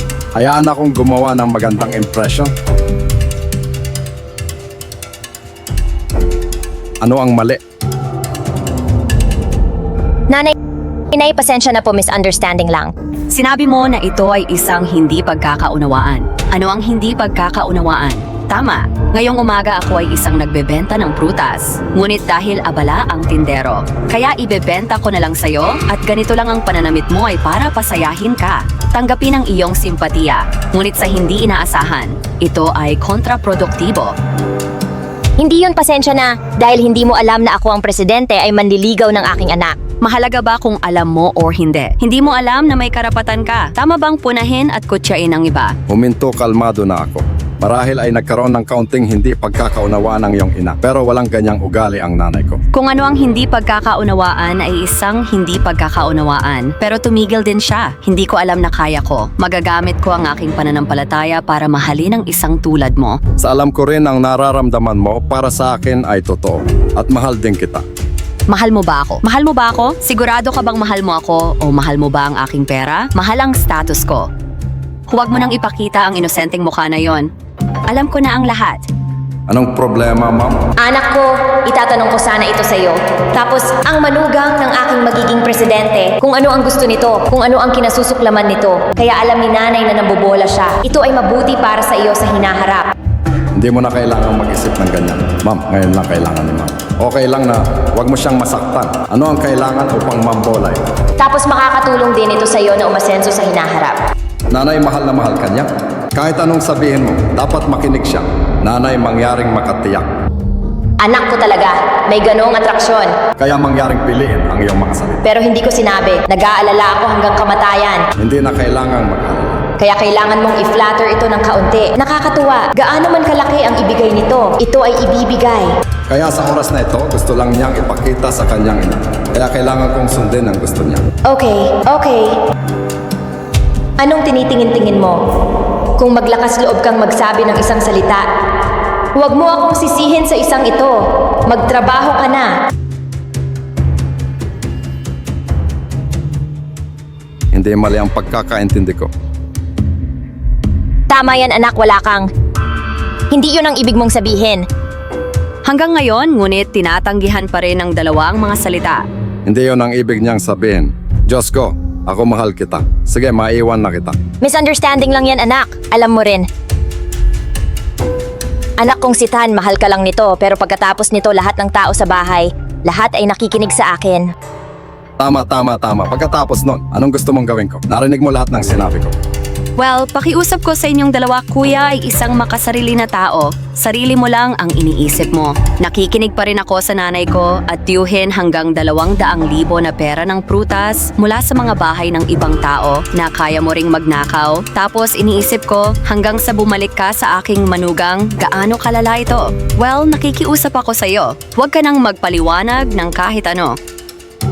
Hayaan akong gumawa ng magandang impression. Ano ang mali? Nanay, inay, pasensya na po, misunderstanding lang. Sinabi mo na ito ay isang hindi pagkakaunawaan. Ano ang hindi pagkakaunawaan? Tama, ngayong umaga ako ay isang nagbebenta ng prutas. Ngunit dahil abala ang tindero, kaya ibebenta ko na lang sa'yo at ganito lang ang pananamit mo ay para pasayahin ka. Tanggapin ang iyong simpatiya, ngunit sa hindi inaasahan, ito ay kontraproduktibo. Hindi yun pasensya na, dahil hindi mo alam na ako ang presidente ay manliligaw ng aking anak. Mahalaga ba kung alam mo or hindi? Hindi mo alam na may karapatan ka. Tama bang punahin at kutsain ang iba? Huminto kalmado na ako. Marahil ay nagkaroon ng kaunting hindi pagkakaunawaan ng iyong ina. Pero walang ganyang ugali ang nanay ko. Kung ano ang hindi pagkakaunawaan ay isang hindi pagkakaunawaan. Pero tumigil din siya. Hindi ko alam na kaya ko. Magagamit ko ang aking pananampalataya para mahalin ang isang tulad mo. Sa alam ko rin ang nararamdaman mo para sa akin ay totoo. At mahal din kita. Mahal mo ba ako? Mahal mo ba ako? Sigurado ka bang mahal mo ako o mahal mo ba ang aking pera? Mahal ang status ko. Huwag mo nang ipakita ang inosenteng mukha na yon. Alam ko na ang lahat. Anong problema, ma'am? Anak ko, itatanong ko sana ito sa iyo. Tapos, ang manugang ng aking magiging presidente, kung ano ang gusto nito, kung ano ang kinasusuklaman nito. Kaya alam ni nanay na nabobola siya. Ito ay mabuti para sa iyo sa hinaharap. Hindi mo na kailangang mag-isip ng ganyan. Ma'am, ngayon lang kailangan ni ma'am. Okay lang na huwag mo siyang masaktan. Ano ang kailangan upang mambolay? Tapos makakatulong din ito sa iyo na umasenso sa hinaharap. Nanay, mahal na mahal ka niya. Kahit anong sabihin mo, dapat makinig siya. Nanay, mangyaring makatiyak. Anak ko talaga, may ganong atraksyon. Kaya mangyaring piliin ang iyong mga salita. Pero hindi ko sinabi, nag-aalala ako hanggang kamatayan. Hindi na kailangang mag-alala. Kaya kailangan mong i-flatter ito ng kaunti. Nakakatuwa, gaano man kalaki ang ibigay nito, ito ay ibibigay. Kaya sa oras na ito, gusto lang niyang ipakita sa kanyang ina. Kaya kailangan kong sundin ang gusto niya. Okay, okay. Anong tinitingin-tingin mo? kung maglakas loob kang magsabi ng isang salita. Huwag mo akong sisihin sa isang ito. Magtrabaho ka na. Hindi mali ang pagkakaintindi ko. Tama yan anak, wala kang. Hindi yun ang ibig mong sabihin. Hanggang ngayon, ngunit tinatanggihan pa rin ng dalawang mga salita. Hindi yon ang ibig niyang sabihin. Diyos ko, ako mahal kita. Sige, maiwan na kita. Misunderstanding lang yan anak. Alam mo rin. Anak kong si Tan, mahal ka lang nito pero pagkatapos nito lahat ng tao sa bahay, lahat ay nakikinig sa akin. Tama, tama, tama. Pagkatapos nun, anong gusto mong gawin ko? Narinig mo lahat ng sinabi ko. Well, pakiusap ko sa inyong dalawa, kuya ay isang makasarili na tao. Sarili mo lang ang iniisip mo. Nakikinig pa rin ako sa nanay ko at tiyuhin hanggang dalawang daang libo na pera ng prutas mula sa mga bahay ng ibang tao na kaya mo ring magnakaw. Tapos iniisip ko hanggang sa bumalik ka sa aking manugang, gaano kalala ito? Well, nakikiusap ako sa iyo. Huwag ka nang magpaliwanag ng kahit ano.